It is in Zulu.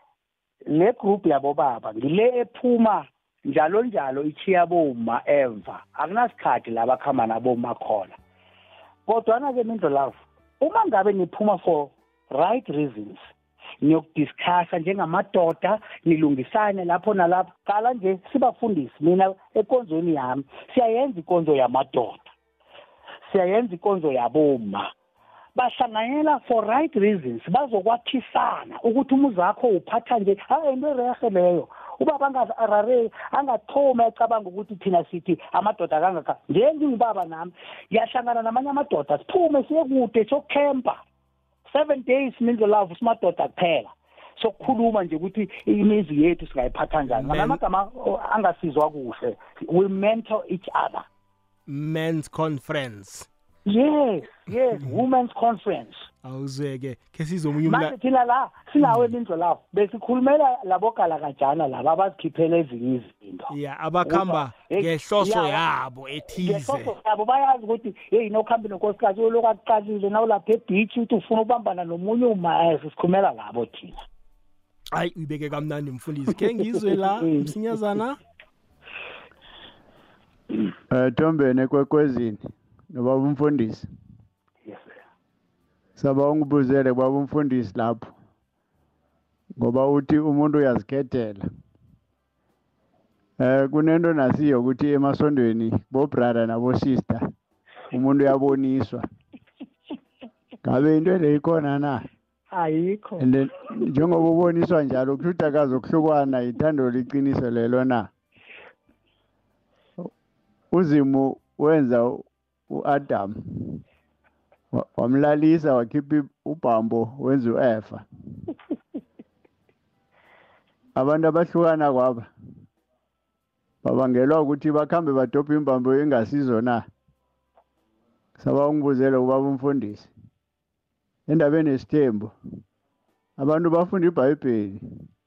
le group yabo baba ngile ephuma njalo njalo ichiya boma emva. Akunasikhathi la bakhamba naboma khona. Kodwana ke mindlo lavo uma ngabe niphuma for right reasons niyokudiscussa njengamadoda nilungisane lapho nalapho qala nje sibafundisi mina ekonzweni yami. Siyayenza ikonzo yamadoda. Siyayenza ikonzo yaboma bahlanganyela for right reasons bazokwathisana ukuthi umuzi wakho uphatha nje hayi into erehe leyo. Ubaba angarareki angathoma ecabanga ukuthi thina sithi amadoda kangaka. Njengingubaba nami? Ngiyahlangana namanye amadoda siphume siye kude sokukhempa. Seven days mindlo lavo simadoda kuphela. Sokukhuluma nje ukuthi imizi yethu singayiphatha njani. Ngamagama angasizwa kuhle we mentor each other. Men's conference. Yes yes women's conference. Awuzeke ke sizomunye manje thina la sinawe imindlo lapho besikhulumela labogala kajana laba abazikhiphela ezinye izinto. Ya abakhamba ngehloso yabo ethize. ngehloso yabo bayazi ukuthi hey nokhambi nonkosikazi uyoloku akuqalile nawulapha ebeach uthi ufuna ukubambana nomunye uma sisikhulumela labo thina. Hayi uyibeke kamnandi mfundisi. Ke ngizwe la msinyazana. Eh Thombeni ekwekwezini nobaba umfundisi? Yes sir. Saba ungibuzele baba umfundisi lapho ngoba uthi umuntu uyazikhethela. Eh kunento nasiyo ukuthi emasondweni bo brother nabo sister umuntu uyaboniswa. Ngabe into le ikhona na? Ayikho. Njengoba uboniswa njalo ukuthi akazokuhlukwana ithando liqiniso lelo na? Uzimu wenza uAdam wamlalisa wakhipha ubhambo wenza uEva. Abantu abahlukana kwaba babangelwa ukuthi bakhambe badobha imbambo engasizo na? Saba ungibuzele ubaba umfundisi endabeni esithembu abantu bafunda iBhayibheli